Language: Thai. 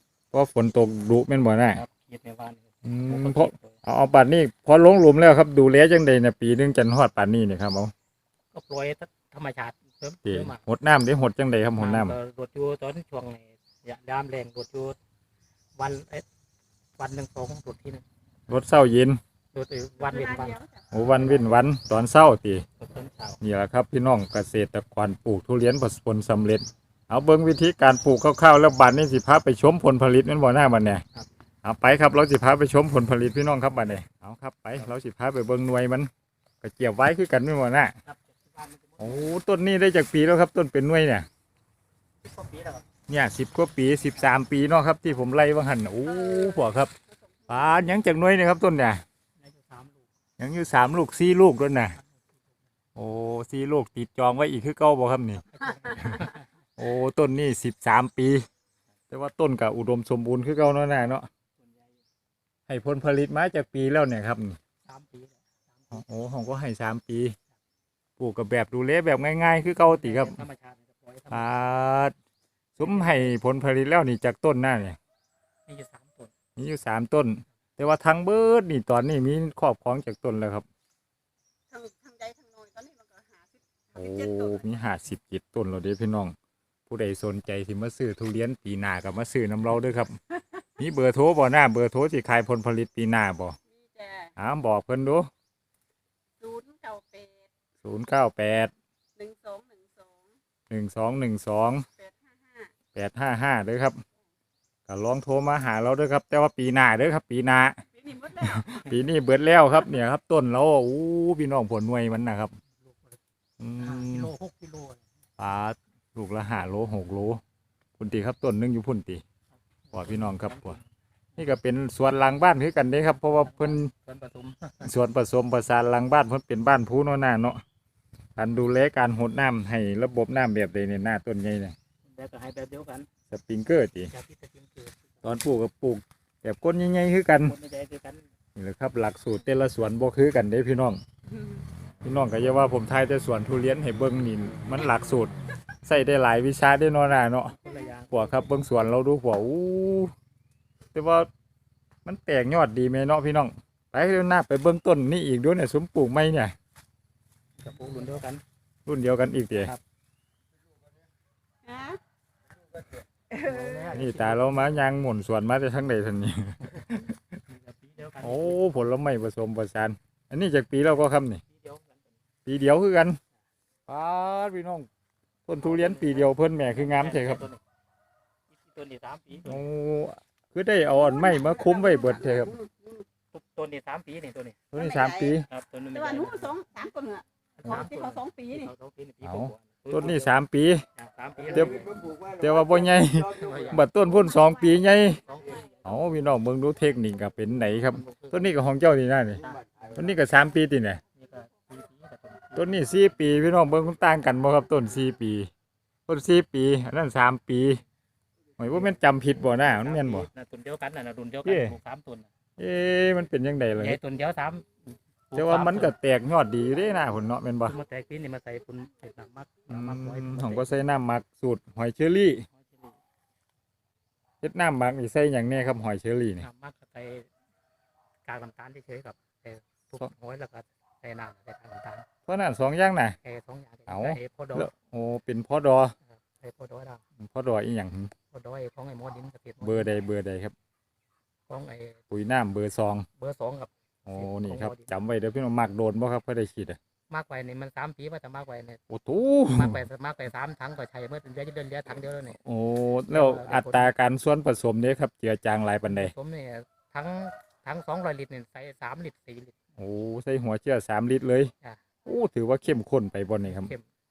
เพราะฝนตกดุแม่นบ่น่ะครับฉีดไม่หวานอืผมมก็เพราะฉีดเลยเอาเอาปัดนี้พอลงหลุมแล้วครับ ดูแลจังใดเนี่ยปีหนึงจันฮอดปัดนี้เนี่ยครับเอา ก็ปล่อยธรรมชาติเพิ่มเดี๋ยวเพิ่มมาหดน้ำได้หดจังใดครับหดน้ก็รดอยู่ตอนช่วงนี้ยามแรงรดอยู่วันเอ๊ะวันหนึ่งสองรดที่หนึ่งำรดเศร้าเย็นดูดวันเว้นวันโอ้วันเว้นวันตอนเช้าติตอนเช้านี่แหละครับ พี่น้องเกษตรกรปลูกทุเรียนผลสำเร็จ เอาเบิ่งวิธีการปลูกคร่าวๆแล้วบัดนี้สิพาไปชมผลผลิตแมันบ่หน้าบัดเนี่ยเอาไปครับเราสิพาไปชมผลผลิตพี่น้องครับบัดเนี่ยเอาครับไปเราสิพาไปเบิ่งหน่วยมันก็เกี่ยวไว้คือกันไม่นบ่หน้าครับ อ้ต้นนี้ได้จากปีแล้วครับ ต้นเป็นหน่วยเนี่ยสิบกว่าปีแล้วครับเนี่ยสิบกว่าปีสิบสามปีเนาะครับ ที่ผมไล่ว่าหันโอ้พวกครับปาดยังจากหน่วยเนี่ยครับ ต้นเนี่ยอายุสามลูกยังอยู่สามลูกสี่ลูกด้วยนะโอ้สี่ลูกติดจองไว้อีกคือเก้าบ่ครับนี่ โอ้ต้นนี่สิบสามปี แต่ว่าต้นกับอุดมสมบูรณ์คือเก่าเนาะนะเนาะส่วนใหญ่ให้ผลผลิตมาจากปีแล้วเนี่ยครับนี่สามปีแล้วสามปีโอ้ผมก็ให้สามปี ปลูกกับแบบดูแลแบบง่ายๆ คือเก่าติครับธรรมชาติจะปล่อยธรรมปาชาติดซุ้มให้ผลผลิตแล้วนี่จากต้นหน้าเนี่ยมีอยู่สามต้นมีอยู่สามต้น แต่ว่าทั้งเบิดนี่ตอนนี้มีครอบครองจากต้นแล้วครับ ทางทางใดทางโน้นตอนนี้มันก็หาสิบโอ้เจ็ดต้นมีห้าสิบเจ็ดต้นแล้วเด้พี่น้อง ผู้ใดสนใจที่มาซื้อทุเรียนปีหน้ากับมาซื้อน้ำเราเด้วยครับ มีเบอร์โทรบ่หน้าเบอร์โทรที่ขายผลผลิตปีหน้าบ่มีแต่อ้ามบอกเพิ่นดู ศูนย์เก้าแปด ศูนย์เก้าแปดหนึ่งสองหนึ่งสองหนึ่งสองหนึ่งสองแปดห้าห้าแปดห้าห้าเด้อครับก็ลองโทรมาหาเราเด้อครับ แต่ว่าปีหน้าเด้อครับ ปีหน้าปีนี้หมดแล้วปีนี้เบิดแล้วครับ เนี่ยครับ ต้นเราอู้พี่น้องผลหน่วยมันนะครับลูกละอืห้ากิมโลหกกิโลปลาลูกละห้าโลหกโลพุ่นตีครับต้นหนึงอยู่พุ่นตีปอพี่น้องครับปอนี่ก็เป็นสวนหลังบ้านคือกันเด้ครับ เพราะว่าเพิ่น ส่วนผสมสวนผสมประสานหลังบ้านเพิ่นเป็นบ้านผู้เนาะหน้าเนาะ การดูแลการหดน้ำให้ระบบน้ำแบบใดเนี่ยหน้าต้นใหญ่เนี่ยแล้วก็ให้แบบเดียวกันสปริงเกอร์ติจากที่ตะกินเกิดตอนปลูกก็ปลูกแบบก้นใหญ่ๆคือกันคนไม่ใจคือกันนี่แหละครับ หลักสูตรแต่ละสวนบ่คือกันเด้พี่น้อง พี่น้องก็อย่าว่าผมทายแต่สวนทุเรียนให้เบิ่งนี่มันหลักสูตรใส่ได้หลายวิชาได้เนาะหน้าเนาะคนละอย่างพวกครับเบิ่งสวนเราดูพวกอู้แต่ว่ามันแตกยอดดีไหมเนาะพี่น้อง ไปเดี๋ยวหน้าไปเบิ่งต้นนี่อีกด้วยเนี่ยสมปลูกไม้เนี่ย กับปลูกรุ่นเดียวกัน รุ่นเดียวกันอีกเดียครับ ฮะนี่ตาเรามายางหมุนสวนมาแต่ทั้งใดทั้งนี้ กับปีเดียวกันโอ้ผลไม้ผสมผสานอันนี้จากปีเราก็ครับนี่ปีเดียวกันปีเดียวคือกันป้าดพี่น้องต้นทุเรียนปีเดียวเพิ่นแหม่คืองามใช่ครับต้นนี้สามปีโอ้คือได้เอาอันไม้มาคุ้มไว้เบิดใช่ครับต้นนี้สามปีนี่ต้นนี้ต้นนี้สามปี ครับต้นนี้แต่ไม่ว่าใหญ่หนูสองสามคนเหรอ ของที่เขาสองปีนี่เขาสองปีนี่ปีเอากว่าๆต้นนี้สามปีอ่าสามปีเดี๋ยว แต่ว่าบ่ใหญ่บัดต้นพุ่นสองปีใหญ่สองปีเอาพี่น้องเบิ่งดูเทคนิคก็เป็นไหนครับ ต้นนี้ก็ของเจ้านี่นะนี่ต้นนี้ก็สามปีติเนี่ยนี่ก็ปีปีกับต้นต้นนี้สี่ปีพี่น้องเบิ่งมันต่างกันบ่ครับต้นสี่ปี ต้นสี่ปีอันนั้นสามปีหมายว่าแม่นจำผิดบ่นะมันแม่นบ่ น่ะต้นเดียวกันน่ะนะรุ่นเดียวกัเย้นปลูกสามต้นน่ะเอ๊ะมันเป็นยังไงล่ะใหญ่ต้นเดียวสามปลู แต่ว่าสมันก็ต้แตกยอดดีอยู่เด้นะผลเนาะแม่นบ่มาแตกปีนี่มาใส่คุณใส่น้ำมักอืน้ำมักไว้มผมก็ใส่น้ำหมักสูตรหอยเชอรี่เฮ็ดน้ำหมักนี่ใส่หยังแน่ครับหอยเชอรี่นี่น้ำมักก็ใส่กากน้ำตาลเฉยๆกับใส่ทุกสองห้อยแล้วก็ใส่น้ำใส่กากน้ำตาลเพราะนั้นสองอย่างน่ะ ใส่สองอย่างเอา ใส่พอดอแล้วโอ้เป็นพอดอใส่พอดอดาวพอดออีหยังพอดอยของไอ้หมอดินกับเพชรเบอร์ใดเบอร์ใดครับ ของไอ้ปุ๋ยน้ำเบอร์ซองเบอร์สองกับ โอ้นี่ครับจำไว้เด้อพี่น้องหมักโดนบ่ครับเพื่อได้ฉีดอะมากไปนี่มันสามปีว่าจะมากไปเนี่ยโอ้โหมากไปมากไปสามถังก็ใช้เมื่อเดือนเดือนเดือนถังเดียวแล้วเนี่ยโอ้แล้วอัตราการส่วนผสมเนี่ยครับเจือจางหลายปันใดผมเนี่ยทั้งทั้งสองร้อยลิตรเนี่ยใส่สามลิตรสี่ลิตรโอ้ใส่หัวเจือสามลิตรเลยจ้ะโอ้ถือว่าเข้มข้นไปบนนี่ครับเข้ม